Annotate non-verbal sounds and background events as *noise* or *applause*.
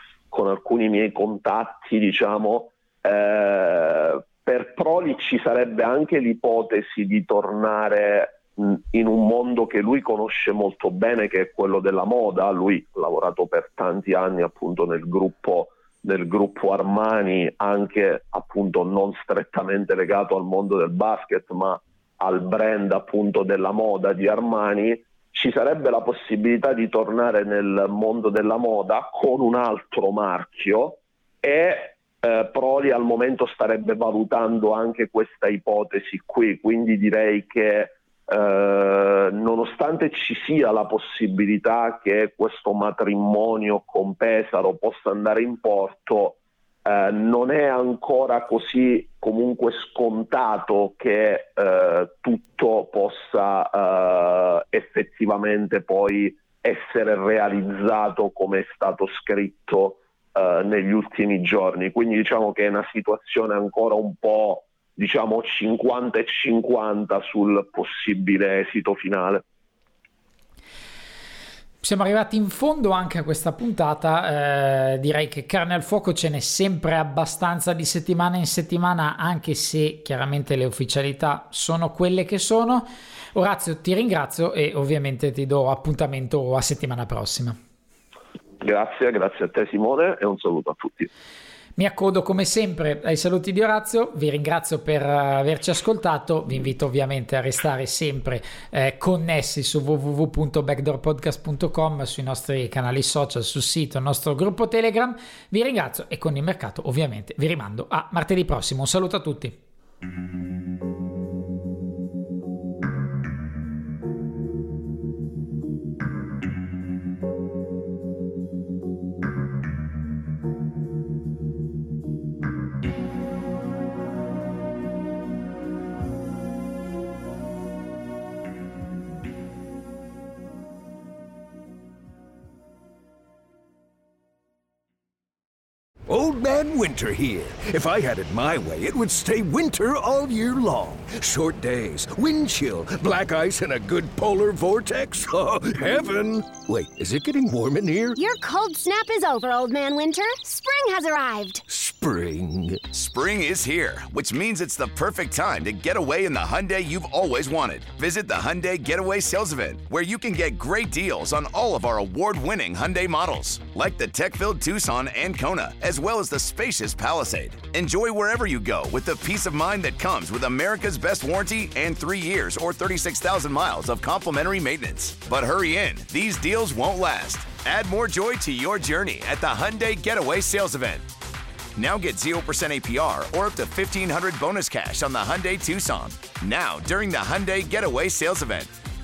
con alcuni, miei contatti, diciamo, eh, per Proli ci sarebbe anche l'ipotesi di tornare in un mondo che lui conosce molto bene, che è quello della moda. Lui ha lavorato per tanti anni appunto nel gruppo, nel gruppo Armani, anche appunto non strettamente legato al mondo del basket, ma al brand appunto della moda di Armani. Ci sarebbe la possibilità di tornare nel mondo della moda con un altro marchio e eh, Proli al momento starebbe valutando anche questa ipotesi qui, quindi direi che eh, nonostante ci sia la possibilità che questo matrimonio con Pesaro possa andare in porto, eh, non è ancora così comunque scontato che eh, tutto possa eh, effettivamente poi essere realizzato come è stato scritto eh, negli ultimi giorni. Quindi diciamo che è una situazione ancora un po' diciamo 50 e 50 sul possibile esito finale. Siamo arrivati in fondo anche a questa puntata, eh, direi che carne al fuoco ce n'è sempre abbastanza di settimana in settimana, anche se chiaramente le ufficialità sono quelle che sono. Orazio, ti ringrazio e ovviamente ti do appuntamento a settimana prossima. Grazie, grazie a te Simone e un saluto a tutti. Mi accodo come sempre ai saluti di Orazio, vi ringrazio per averci ascoltato, vi invito ovviamente a restare sempre eh, connessi su www.backdoorpodcast.com, sui nostri canali social, sul sito, il nostro gruppo Telegram, vi ringrazio e con il mercato ovviamente vi rimando a martedì prossimo, un saluto a tutti. Man Winter here. If I had it my way, it would stay winter all year long. Short days, wind chill, black ice, and a good polar vortex. *laughs* Oh, heaven! Wait, is it getting warm in here? Your cold snap is over, Old Man Winter. Spring has arrived. Spring. Spring is here, which means it's the perfect time to get away in the Hyundai you've always wanted. Visit the Hyundai Getaway Sales Event, where you can get great deals on all of our award-winning Hyundai models, like the tech-filled Tucson and Kona, as well as the spacious Palisade. Enjoy wherever you go with the peace of mind that comes with America's best warranty and three years or 36,000 miles of complimentary maintenance. But hurry in, these deals won't last. Add more joy to your journey at the Hyundai Getaway Sales Event. Now get 0% APR or up to 1500 bonus cash on the Hyundai Tucson. Now, during the Hyundai Getaway Sales Event.